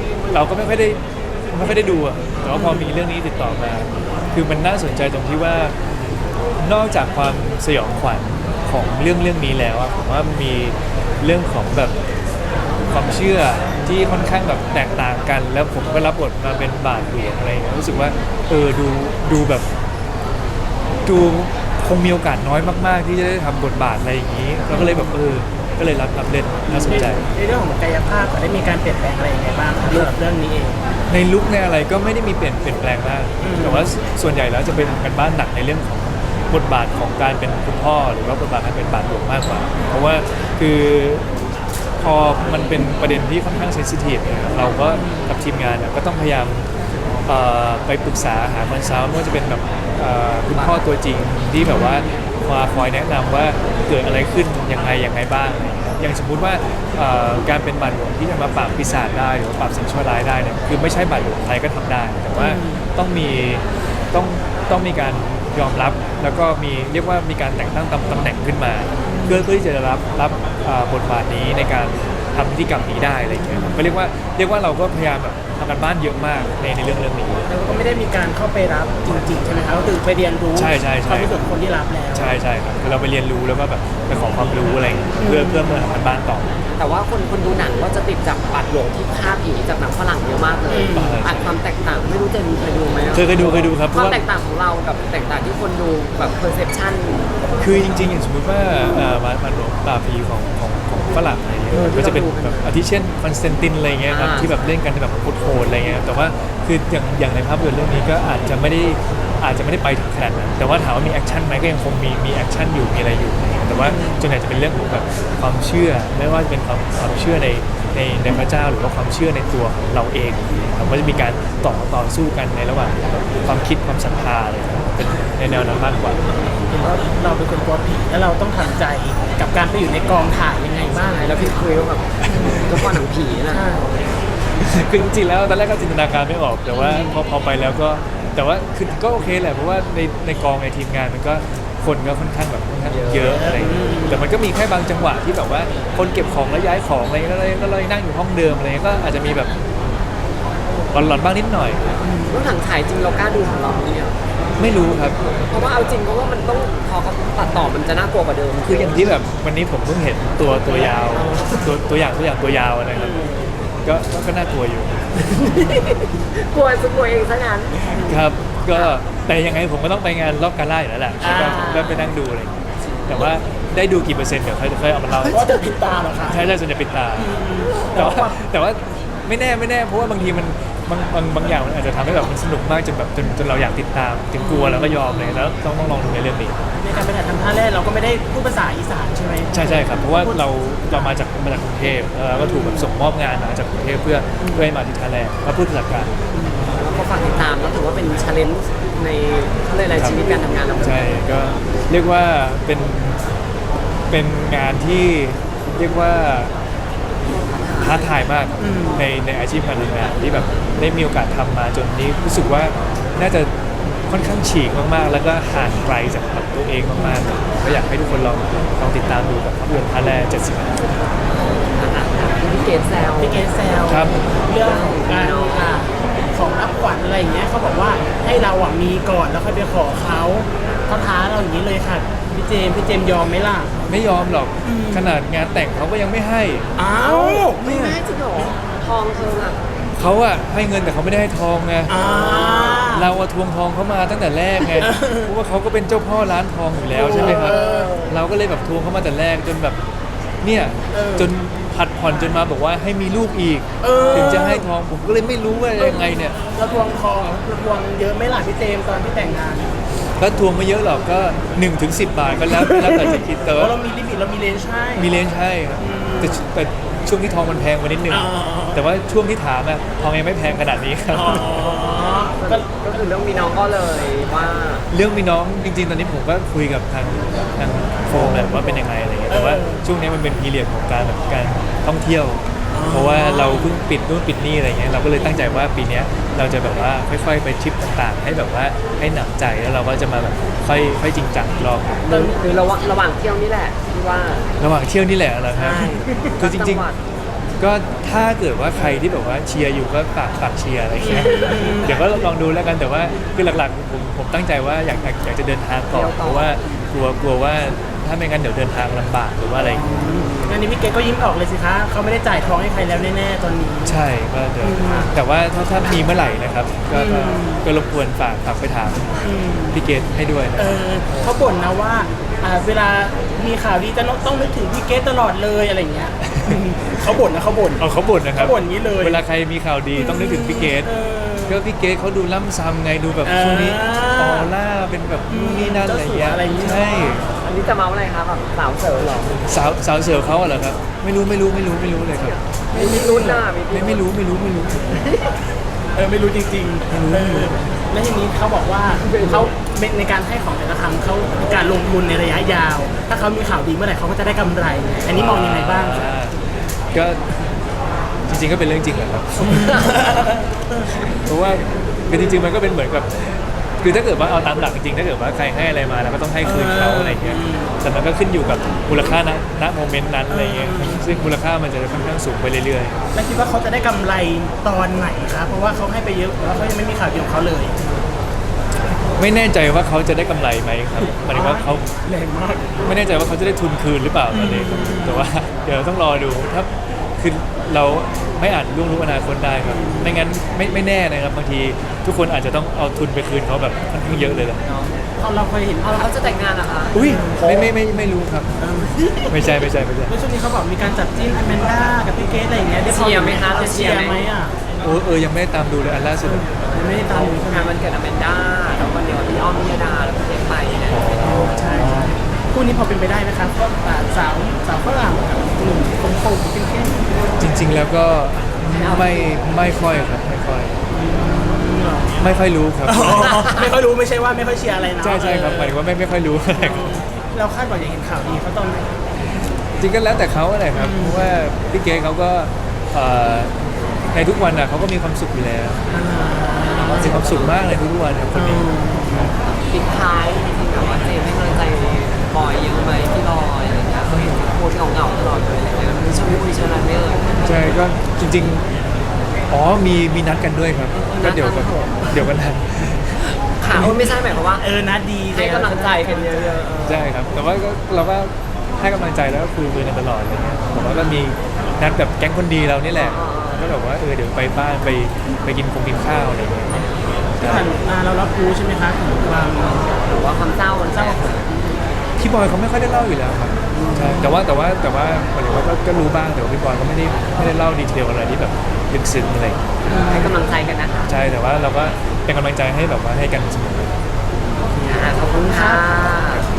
เราก็ไม่ค่อยได้ไม่ค่อยได้ดูอะแต่ว่าพอมีเรื่องนี้ติดต่อมา คือมันน่าสนใจตรงที่ว่านอกจากความสยองขวัญของเรื่องเรื่องนี้แล้วอะผมว่ามันมีเรื่องของแบบ ความเชื่อที่ค่อนข้างแบบแตกต่างกัน แล้วผมก็รับบทมาเป็นบาทหลวงอะไรเงี้ยรู้สึกว่าเออดูดูแบบดูคงมีโอกาสน้อยมาก ๆ ที่จะได้ทำบทบาทอะไรอย่างนี้เราก็เลยแบบเออก็เลยรับรับเล่นน่าสนใจ ในเรื่องของกายภาพได้มีการเปลี่ยนแปลงอะไรยังไงบ้างครับสำหรับเรื่องนี้เอง ในลุคในอะไรก็ไม่ได้มีเปลี่ยนเปลี่ยนแปลงมากอืม แต่ว่าส่วนใหญ่แล้วจะเป็นกันบ้านหนักในเรื่องของบทบาทของการเป็นคุณพ่อหรือว่าบทบาทการเป็นบาทหลวงมากกว่า เพราะว่าคือ พอมันเป็นประเด็นที่ค่อนข้างเซนซิทีฟเนี่ยเราก็กับทีมงานเนี่ยก็ต้องพยายามเอ่อไปปรึกษาหาคอนซัลท์ไม่ว่าจะเป็นแบบเอ่อคุณพ่อตัวจริงที่แบบว่ามาคอยแนะนำว่าเกิดอะไรขึ้นยังไงยังไงบ้างอะไรอย่างอย่างสมมุติว่าเอ่อการเป็นบาทหลวงที่จะมาปราบปีศาจได้หรือว่าปราบสิ่งชั่วร้ายได้เนี่ยคือไม่ใช่บาทหลวงใครก็ทำได้ แต่ว่าต้องมีต้องต้องมีการยอมรับแล้วก็มีเรียกว่ามีการแต่งตั้งตำตำแหน่งขึ้นมา พื่อเพื่อที่จะรับรับเอ่อบทบาทนี้ในการทำพิธีกรรมนี้ได้อะไรอย่างเงี้ยครับก็เรียกว่าเรียกว่าเราก็พยายามแบบทำกันบ้านเยอะมากในในเรื่องเรื่องนี้ แล้วก็ไม่ได้มีการเข้าไปรับจริงๆใช่ไหมครับก็คือไปเรียนรู้ใช่ใช่ใช่ ความรู้สึกของคนที่รับแล้ว ใช่ใช่ครับคือเราไปเรียนรู้แล้วก็แบบไปขอความรู้อะไรอย่างเงี้ยเพื่อเพื่อเมื่อทำกันบ้านต่อ แต่ว่าคนคนดูหนังก็จะติดจากบาดหลวงที่ฆ่าผีจากหนังฝรั่งเยอะมากเลยอืม อัดความแตกต่างไม่รู้เจนเคยดูไหมอะเคยเคยดูเคยดูครับเพควาราะมว่า แตกต่างของเรากับ แตกต่างที่คนดูแบบ perception คือจริงๆอย่างสมมติว่าเอ่อมันมันหลวงป่าบผีของของของฝรั่งอะไรเงี้ยเออก็จะเป็นที่เราดูกันแบบอาทิเช่นคอนสแตนตินอะไรเงี้ยครับอ่า ที่แบบเล่นกันแบบโหดๆอะไรเงี้ยแต่ว่าคืออย่างอย่างในภาพยนตร์เรื่องนี้ก็อาจจะไม่ได้อาจจะไม่ได้ไปถึงขนาดนั้นแต่ว่าถามว่ามีแอคชั่นไหมก็ยังคงมีมีแอคชั่นอยู่มีอะไรอยู่อะไรเงี้ยแต่ว่าส่วนใหญ่จะเป็นเรื่องของแบบความเชื่อไม่ว่าจะเป็นความความเชื่อใน ในในพระเจ้าหรือว่าความเชื่อในตัวของเราเองเราก็จะมีการต่อต่อสู้กันในระหว่างความคิดความศรัทธาอะไรเงี้ยเป็นในแนวนั้นมากกว่าเห็นว่าเราเป็นคนกลัวผีแล้วเราต้องทำใจกับการไปอยู่ในกองถ่ายยังไงบ้างใช่แล้วพี่คุยว่าแบบเจ้าพ่อหนังผีนะใช่คือจริงๆแล้วตอนแรกก็จินตนาการไม่ออก แต่ว่าพอพอไปแล้วก็แต่ว่าคือก็โอเคแหละเพราะว่าในในกองในทีมงานมันก็ คนก็ค่อนข้างแบบค่อนข้างเยอะอะไรอย่างเงี้ยแต่มันก็มีแค่บางจังหวะที่แบบว่าคนเก็บของแล้วย้ายของอะไรแล้วแล้วแล้วนั่งอยู่ห้องเดิมอะไรเงี้ยก็อาจจะมีแบบหลอนๆบ้างนิดหน่อย รถถังฉายจริงเรากล้าดูของเราเนี่ยไม่รู้ครับ เพราะว่าเอาจริงเพราะว่ามันต้องพอเขาตัดต่อมันจะน่ากลัวกว่าเดิมคืออย่างที่แบบวันนี้ผมเพิ่งเห็นตัวตัวยาวตัวตัวอย่างตัวอย่างตัวยาวอะไรครับก็ก็ก็น่ากลัวอยู่ กลัวจะกลัวเองซะงั้นครับ ก็แต่ยังไงผมก็ต้องไปงานรอบการล่าอยู่แล้วแหละแล้วก็อ่า ก็ไปนั่งดูอะไรอย่างเงี้ยแต่ว่าได้ดูกี่เปอร์เซ็นต์เดี๋ยวค่อยค่อยเอามาเล่าเพราะจะปิดตาเหรอคะ ใช่ใช่ส่วนใหญ่ปิดตา แต่ว่าแต่ว่าไม่แน่ไม่แน่เพราะว่าบางทีมันบางบางบางอย่างมันอาจจะทำให้แบบมันสนุกมากจนแบบจนจนเราอยากติดตามถึงกลัวแล้วก็ยอมเลยแล้วต้องต้องลองดูในเรื่องนี้ ในการไปถ่ายทำท่าแรกเราก็ไม่ได้พูดภาษาอีสานใช่ไหมใช่ใช่ครับเพราะว่าเราเรามาจากมาจากกรุงเทพแล้วเราก็ถูกแบบส่งมอบงานมาจากกรุงเทพเพื่อเพื่อให้มาที่ท่าแรกก็พูดภาษากลางแล้ว ก็ฝากติดตามแล้วถือว่าเป็นชาเลนจ์ในเขาเลยกอะไรชีวิตการทำงานเราใช่ก็เรียกว่าเป็นเป็นงานที่เรียกว่าท้าทายมากครับในในอาชีพการทำงานที่แบบได้มีโอกาสทำมาจนนี้รู้สึกว่าน่าจะค่อนข้างฉีกมากๆ แล้วก็ห่างไกลจากแบบตัวเองมากๆก็อยากให้ทุกคนลองลองติดตามดูกับภาพยนตร์ท่าแรก70นาทีพี่เกดแซวพี่เกสแซลครับ เรื่องของการอ่า ของรับขวัญอะไรอย่างเงี้ยเขาบอกว่าให้เราอะมีก่อนแล้วค่อยไปขอเขาเขาท้าเราอย่างนี้เลยค่ะพี่เจมส์พี่เจมส์ยอมไหมล่ะ ไม่ยอมหรอกขนาดงานแต่งเขาก็ยังไม่ให้ อ้าวไม่แม่จริงเหรอทองเธออะเขาอะให้เงินแต่เขาไม่ได้ให้ทองไงอ่า เราอะทวงทองเขามาตั้งแต่แรกไงเพราะว่าเขาก็เป็นเจ้าพ่อร้านทองอยู่แล้วใช่ไหมครับ เออเราก็เลยแบบทวงเขามาแต่แรกจนแบบเนี่ยเออ จน ผัดผ่อนจนมาบอกว่าให้มีลูกอีก เออ ถึงจะให้ทองผมก็เลยไม่รู้ว่ายังไงเนี่ยเราทวงทองเราทวงเยอะไหมล่ะพี่เจมส์ตอนที่แต่งงานก็ทวงไม่เยอะหรอกก็1นถึงสิบาทก็แล้วแล้วแต่จะคิดแต่เพว่าราะเรามีลิมิตเรามีเลนส์ให้มีเลนส์ให้ครับ แต่แต่ช่วงที่ทองมันแพงกว่านิดนึง อ๋อ แต่ว่าช่วงที่ถามอะทองยังไม่แพงขนาดนี้ครับ อ๋อก็ก็คือเรื่องมีน้องก็เลยว่าเรื่องมีน้องจริงๆ ตอนนี้ผมก็คุยกับทางทางโฟมแหละว่าเป็นยังไงอะไรเงี้ยแต่ว่าช่วงนี้มันเป็นพีเรียดของการแบบการท่องเที่ยว เพราะว่าเราเพิ่งปิดนู่นปิดนี่อะไรเงี้ยเราก็เลยตั้งใจว่าปีเนี้ยเราจะแบบว่าค่อยๆไปทริปต่างๆ ให้แบบว่าให้หนำใจแล้วเราก็จะมาแบบค่อยค่อยจริงจังอีกรอบหนึ่งหรือหรือระหว่างระหว่างเที่ยวนี่แหละที่ว่า ระหว่างเที่ยวนี่แหละเหรอครับใช่คือจริงจัหวัดๆก็ถ้าเกิดว่าใครที่แบบว่าเชียร์อยู่ก็ฝากฝากเชียร์อะไรเงี้ย เดี๋ยวก็ลองดูแล้วกันแต่ว่าคือหลักๆผมผมตั้งใจว่าอยากอยากอยากจะเดินทางก่อนเพราะว่ากลัวกลัวว่าถ้าไม่งั้นเดี๋ยวเดินทางลำบากหรือว่าอะไรอย่างเงี้ย งานนี้พี่เกดก็ยิ้มออกเลยสิคะเขาไม่ได้จ่ายทองให้ใครแล้วแน่ๆตอนนี้ ใช่ก็เดี๋ยวแต่ว่าถ้าถ้ามีเมื่อไหร่นะครับก็ก็อืม ก็รบกวนฝากฝากไปถามอืมพี่เกตให้ด้วยนะเออเขาบ่นนะว่าอ่า เวลามีข่าวดีจะต้องนึกถึงพี่เกดตลอดเลยอะไรอย่างเงี้ยเขาบ่นนะเขาบ่น เอาเขาบ่นนะครับเขาบ่นอย่างนี้เลย เวลาใครมีข่าวดีต้องนึกถึงพี่เกต เออก็พี่เกตเขาดูล่ำซ้ำไงดูแบบอ่าช่วงนี้ออร่าเป็นแบบนู่นนี่นั่นอะไรอย่างเงี้ยเจ้าสัวอะไรอย่างงี้ใช่ อันนี้จะเมาอะไรคะแบบสาวเสิร์ฟเหรอ สาวสาวเสือเขาอะเหรอครับ ไม่รู้ไม่รู้ไม่รู้ไม่รู้เลยครับไม่มีรุ่นน่ะไม่ไม่รู้ไม่รู้ไม่รู้ เออไม่รู้จริงๆเออแล้วทีนี้เขาบอกว่าเขาในการให้ของแต่ละครั้งเขามีการลงทุนในระยะยาว ถ้าเขามีข่าวดีเมื่อไหร่เขาก็จะได้กำไร อันนี้มองยังไงบ้างครับอ่ก็จริงๆก็เป็นเรื่องจริงแหละครับ เพราะว่าคือจริงๆมันก็เป็นเหมือนกับ คือถ้าเกิดว่าเอาตามหลักจริงๆถ้าเกิดว่าใครให้อะไรมาเราก็ต้องให้คืนเขาอะไรเงี้ยแต่มันก็ขึ้นอยู่กับมูลค่าณณโมเมนต์นั้นอะไรเงี้ยซึ่งมูลค่ามันจะค่อนข้างสูงไปเรื่อยแล้วคิดว่าเขาจะได้กำไรตอนไหนครับเพราะว่าเขาให้ไปเยอะแล้วเขายังไม่มีข่าวดีของเขาเลยๆ ไม่แน่ใจว่าเขาจะได้กำไรไหมครับหมายถึงว่าเขาแรงมาก ไม่แน่ใจว่าเขาจะได้ทุนคืนหรือเปล่าตอนนี้ครับแต่ว่าเดี๋ยวต้องรอดูถ้า คือเราไม่อาจล่วงรู้อนาคตได้ครับ ไม่งั้นไม่ไม่แน่นะครับบางทีทุกคนอาจจะต้องเอาทุนไปคืนเขาแบบค่อนข้างเยอะเลยแหละเราเราเคยเห็นเอาแล้วเขาจะแต่งงานเหรอคะอุ้ยไม่ไม่ไม่ไม่รู้ครับ ไม่ใช่ไม่ใช่ไม่ใช่แล้วช่วงนี้เขาบอกมีการจับจิ้นอแมนด้ากับพี่เกสอะไรอย่างเงี้ยได้พอเชียร์ไหมคะจะจะเชีเชียยร์ร์ไหไหมมอะโอ้เออยังไม่ได้ตามดูเลยอันล่าสุดยังไม่ได้ตามดูใช่ไหมงานวันเกิดอแมนด้าแล้ววันเดียวพี่อ้อมพิยดาแล้วพี่เจมไปเนี่ยใช่ใช่คู่นี้พอเป็นไปได้ไหมครับก็สาวสาวฝรั่งกับหนุ่มคมคมเป็นแค่จ ริง ๆ แล้วก็ไม่ไม่ค่อยครับไม่ค่อย ไม่ค่อยรู้ครับ ไม่ค่อยรู้ไม่ใช่ว่าไม่ค่อยเชียร์อะไรนะใช่ใช่ครับหมายถึงว่าไม่ไม่ค่อยรู้อะไรครับเราคาดหวังอยากเห็นข่าวดีเขาตอนไหนจริงก็แล้วแต่เขาอะไรครับเพราะว่าพี่เก๋เขาก็เอ่อในทุกวันอะเขาก็มีความสุขอยู่แล้วมีความสุขมากเลยทุกๆวันครับคนนี้ปิดท้ายจริงๆแบบว่าเจมให้กำลังใจบอยเยอะไหมที่รอยอะไรเงี้ยเขาเห็นโพสเหงาๆตลอดเลยอะไรเงี้ยมีช่วงที่คุยเชิญอะไรไม่เอ่ยใช่ ก็จริง ๆ อ๋อมีมีนัดกันด้วยครับ ก็เดี๋ยวกันเดี๋ยวกันนัดค่ะโอ้ยไม่ใช่หมายความว่าเออนะดีให้กำลังใจกันเยอะใช่ครับ แต่ว่าก็เราก็ให้กำลังใจแล้วก็คุยคุยกันตลอดอะไรเงี้ยแต่ว่าก็มีนัดแบบแก๊งคนดีเรานี่แหละ ก็แบบว่าเออเดี๋ยวไปบ้านไปไปกินคงกินข้าวอะไรเงี้ยที่ผ่านมาเรารับรู้ใช่ไหมคะถึงความๆหรือว่าความเศร้ามันเศร้าพี่บอยเขาไม่ค่อยได้เล่าอยู่แล้วครับ ใช่แต่ว่าแต่ว่าแต่ว่าหมายถึงว่าก็ก็รู้บ้างแต่ว่าพี่บอยก็ไม่ได้ไม่ได้เล่าดีเทลอะไรที่แบบลึกซึ้งอะไรให้กำลังใจกันนะคะใช่แต่ว่าเราก็เป็นกำลังใจให้แบบว่าให้กันเสมอ อ่าขอบคุณค่ะ